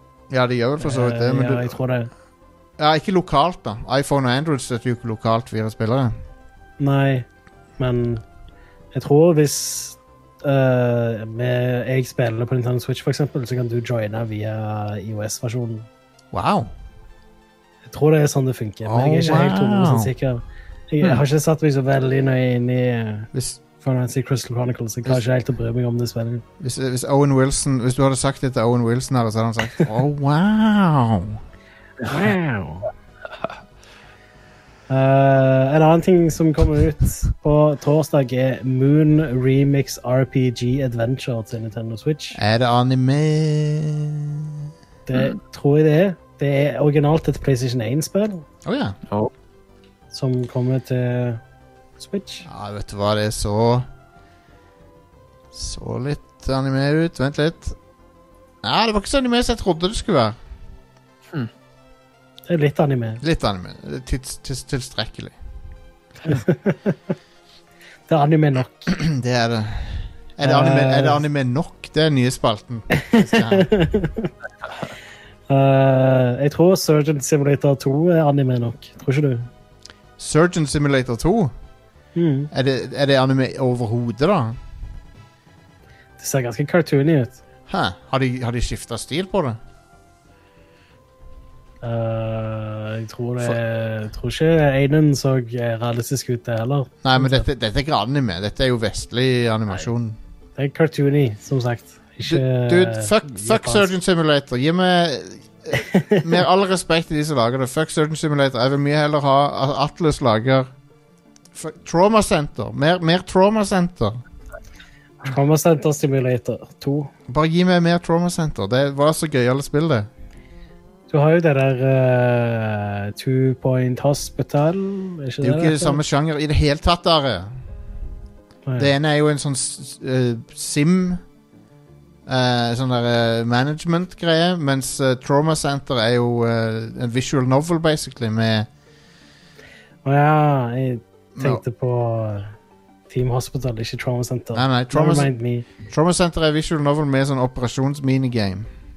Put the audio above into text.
Ja, de gjør vel for så vidt det, Eh, men ja, jeg du, tror det. ja, ikke lokalt, da. iPhone og Android støtter jo ikke lokalt fire spillere. Nei, men jeg tror hvis eh, med, jeg spiller på Nintendo Switch, for eksempel, så kan du joine via IOS-versjonen. Wow. Jeg tror det er sånn det funker, men jeg er ikke Oh, helt wow. Hmm. 100% sikker. Jeg, jeg har ikke satt meg så veldig nøye inn i eh, Hvis, Final Fantasy Crystal Chronicles. Jeg klarer ikke helt å bry meg om det spillet. hvis, hvis Owen Wilson Hvis du hadde sagt det til Owen Wilson, her, så hadde han sagt Oh, wow. Wow. Eh, en annen ting som kommer ut på torsdag, er Moon Remix RPG Adventure til Nintendo Switch. Er det anime? Mm. Det tror jeg det er. Det er originalt et PlayStation 1-spill Å ja. som kommer til Switch. Ja, vet du hva, det så Så litt anime ut. Vent litt. Nei, det var ikke så anime som jeg trodde det skulle være. Det er litt anime. Litt anime. Det er Tids, tids, tilstrekkelig. Det er anime nok. Det er det. Er det, anime, er det anime nok? Det er nye spalten. Vi skal ha. Eh, jeg tror Surgeon Simulator 2 er anime nok. Tror ikke du? Surgeon Simulator 2. Mm. Er det, er det anime overhodet, da? Det ser ganske cartoony ut. Hæ? Har de, har de skifta stil på det? Eh, jeg tror det For- Jeg tror ikke Einen så eh, realistisk ut, det heller. Nei, men dette, dette er ikke anime. Dette er jo vestlig animasjon. Det er cartoony, som sagt. Du, Ikke eh, dude, fuck, fuck japansk. Surgeon Simulator. Gi meg eh, Med all respekt til de som lager det, fuck Surgeon Simulator. Jeg vil mye heller ha at Atlas lager fuck, Trauma Center. Mer, mer Trauma Center. Trauma Center Simulator 2. Bare gi meg mer Trauma Center. Det var så gøyale spill, det. Du har jo det der eh, Two Point Hospital. Er ikke Det er jo ikke det samme sjanger i det hele tatt. Are. Det det ene er jo en sånn s- eh, sim eh, Sånn der eh, management-greie, mens eh, Trauma Center er jo eh, en visual novel, basically, med heter? Å ja, jeg med- tenkte på eh, Team Hospital, ikke Trauma Center. Nei, nei, Trauma, Never mind me. Trauma Center er visual novel med sånn operasjonsminigame.